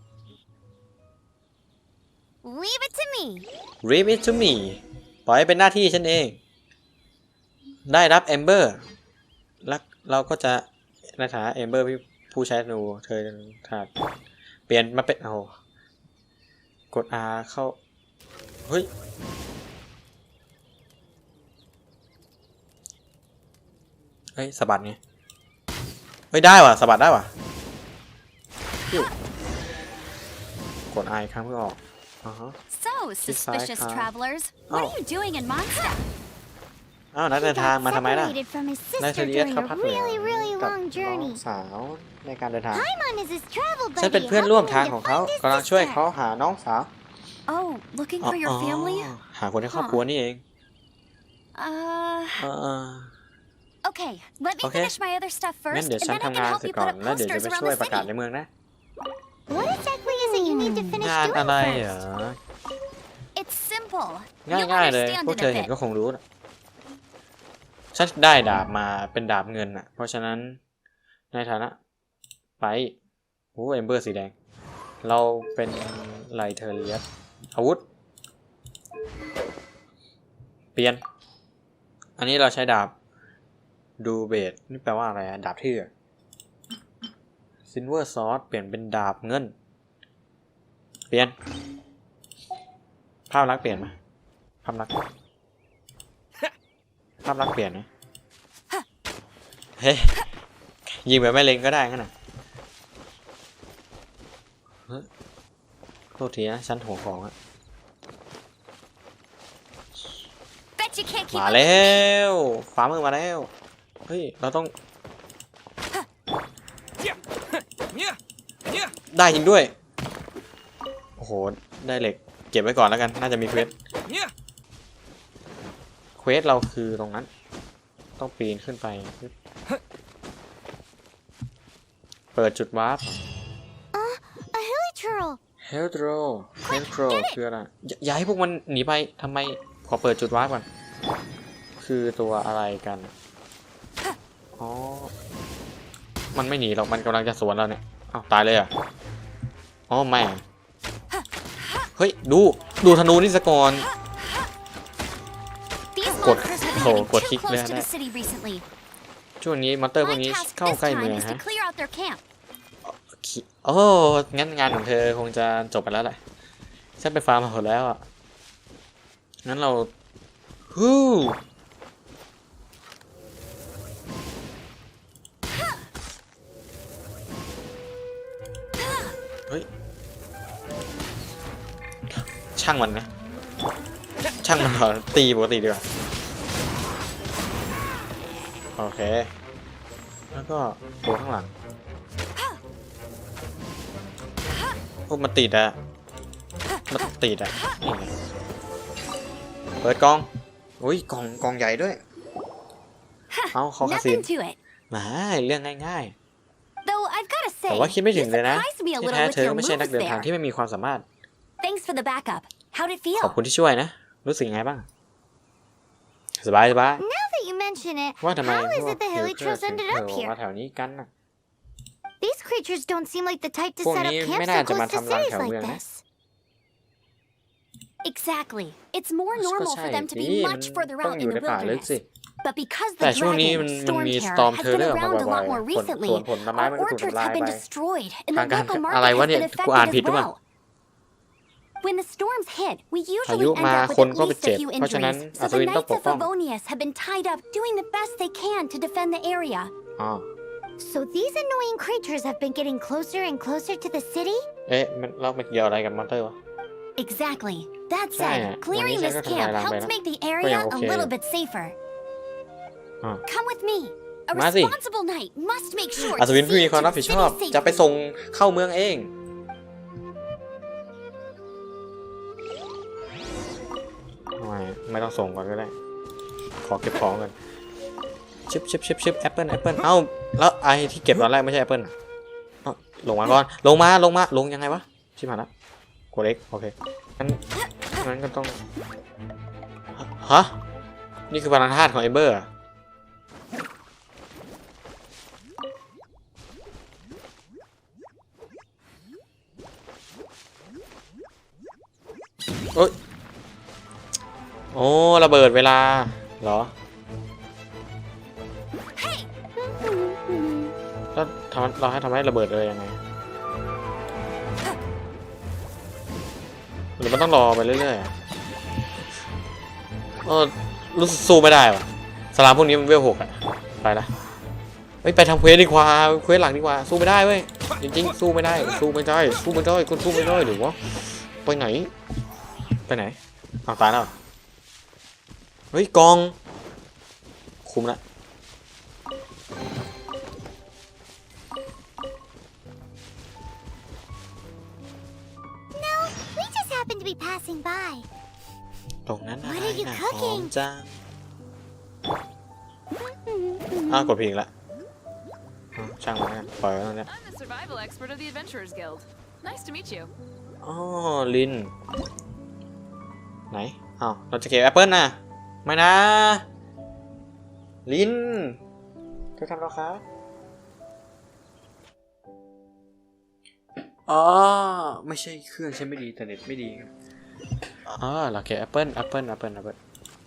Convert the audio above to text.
Leave it to me. Leave it to me ปล่อยให้เป็นหน้าที่ฉันเอง ได้รับ Ember แล้วเราก็จะในฐานะ Ember ผู้ใช้ธนูเธอถนัดเปลี่ยนมาเป็นโอ้โหกด R เข้า เฮ้ย ฮ้ยสะบัดไงเฮ้ยได้ว่ะสะบัดได้ว่ะปิ้วกด R อีกครั้งเพื่อออกอ่าฮะ So, suspicious car. travelers, what Oh. are you doing in Mondstadt? อ้าวนักเดินทางมาทำไมล่ะ separated from his นายเท sister เลียส during เขา a พักเหนื่อย really, really กับ long น้อง journey. สาวในการเดินทาง Paimon is his travel buddy. ฉันเป็นเพื่อนร่วมทาง helping ของ him เขา to find his กำลังช่วย sister. เขาหาน้องสาว Oh, looking อ๋อ for your อ๋อ family? หาคนในครอบครัวนี่เอง Uh, เออเออ okay. Let me Okay. finish my other stuff งั้น first, เดี๋ยว and ฉัน then I ทำ can งาน help เสร็จ you ก่อ put น up แล้วเดี๋ยวจะ posters ไป around ช่วย the ประกาศ city. ในเมืองนะ What exactly is it you need to finish งาน doing อะไรเหรอ first? It's simple. ง่าย You'll ง่ายๆเลย understand พวก in เธอ a เห็น bit. ก็คงรู้นะฉันได้ดาบมาเป็นดาบเงินอะ เพราะฉะนั้นในฐานะ ไปโอ้เอมเบอร์สีแดง เราเป็นไลเทอเรียสอาวุธ เปลี่ยน อันนี้เราใช้ดาบ ดูเบดนี่แปลว่าอะไรอะดาบเทือซินเวอร์ซอสเปลี่ยนเป็นดาบเงิน เปลี่ยน ภาพลักษณ์เปลี่ยนไหมภาพลักษณ์ภาพลักษณ์เปลี่ยนไหมเฮ้ยยิงแบบไม่เล็งก็ได้งั้นน่ะเฮ้ยโทษทีนะฉันหัวของอะ Bet you can't keep มา up แล้วฟ้ามือมาแล้ว เฮ้ย เราต้อง ได้จริงด้วย โอ้โห ได้เหล็ก เก็บไว้ก่อนแล้วกัน น่าจะมีเควส เควสเราคือตรงนั้น ต้องปีนขึ้นไป เปิดจุดวาร์ป A hilly turtle. เฮลโดรเฮลโดรคืออะไรอย่าอย่าให้พวกมันหนีไปทำไม ขอเปิดจุดวาร์ปก่อน คือตัวอะไรกัน อ๋อ มันไม่หนีหรอก มันกำลังจะสวนเราเนี่ยอ้าวตายเลยเหรอะอ๋อไม่อะเฮ้ย ดู ดูธนูนี่สกอน These Gột- monsters have been Ồ, getting gột too khích close lên to the đấy. city recently. ช่วงนี้มอนเตอร์พว My กนี้ task เข้า this ใกล้เมื time อง is to ฮะ clear out their camp. โอ้งั้นงานของเธอคงจะจบไปแล้วแหละฉันไปฟาร์มมาหมดแล้วอะงั้นเราฮู้เฮ้ ช่างมันนะ ช่างมันเถอะตีปกติดีกว่า โอเค แล้วก็ตัวข้างหลังโอ้มันติดอะมันติดอะนี่ไงเปิดกล่อง อุ้ยกล่องกล่องใหญ่ด้วย เอาเขาคาสิน Nothing to it. มาเรื่องง่าย Though I've got to ๆ say, แต่ว่าคิดไม่ถึ you งเลยนะ surprised me a ที่ little แท้ with เธอ your ก็ไม่ใช่นัก moves เดินทาง there. ที่ไม่มีความสามารถ Thanks for the backup. How did it ขอบ feel? คุณที่ช่วยนะ รู้สึกยังไงบ้าง สบายสบาย Now that you mention it, ว่าทำไม how พ it the ฮิล hilly เ ended up here? แถวนี้กันน่ะ These creatures don't seem like the type to set up พวกนี้ไม่ camp so น่าจะ close to cities like this. Exactly. It's more normal for them to be much further out in the wilderness. But because the dragon, Storm Terror, has been around a lot more recently, our orchards have been destroyed, and the local market วะ has been affected หรื as well. When the storms hit, we usually end up with at least a few injuries. So the Knights of Favonius have been tied up doing the best they can to defend the area. อ๋อ So these annoying creatures have been getting closer and closer to the city? Eh, exactly. That said, clearing this camp helps helped make the area a little bit safer. Ah. Come with me. A responsible knight must make sure อั to ศ see วินผู้มีความรับผิดชอบ to the จะ city safely. ไม่ต้องส่งก่อนก็ได้ ขอเก็บของก่อนชิบชิบชิบชิบแอปเปิลแอปเปิลเอ้าแล้วไอที่เก็บตอนแรกไม่ใช่แอปเปิลลงมาก่อนลงมาลงมาลงยังไงวะชิบหายละกดเล็กโอเคงั้นงั้นก็ต้องฮะนี่คือพลังธาตุของเอเบอร์เอ้ย โอ้ระเบิดเวลาเหรอแล้วทำเราให้ทำให้ระเบิดเลยยังไงหรือมันต้องรอไปเรื่อยๆอะเออรู้สึกสู้ไม่ได้ว่ะสลามพวกนี้มันเวลหกอะไปละเฮ้ยไปทำเควสดีกว่าเควสหลังดีกว่าสู้ไม่ได้เว้ยจริงๆสู้ไม่ได้สู้ไม่ได้สู้ไม่ได้คุณสู้ไม่ได้หรือวะไปไหน ไปไหนอ้าตายแล้ว เหรอเฮ้ยกอง คุมละ We just happened to be passing by. ตรงนั้นอะไร What are you นะหอ cooking? มจังอ้าวกดผิดอีกละอ้าวช่างมันแล้วกันปล่อยไว้ตรงเนี้ย I'm the survival expert of the Adventurers Guild. Nice to meet you. อ๋อลิน ไหน อ้าว เราจะเก็บแอปเปิลน่ะ ไม่นะ ลินเธอทำแล้วครับอ๋อ ไม่ใช่เครื่องใช้ไม่ดีแต่เน็ตไม่ดีครับอ๋อเราเก็บแอปเปิลแอปเปิลแอปเปิลแอปเปิล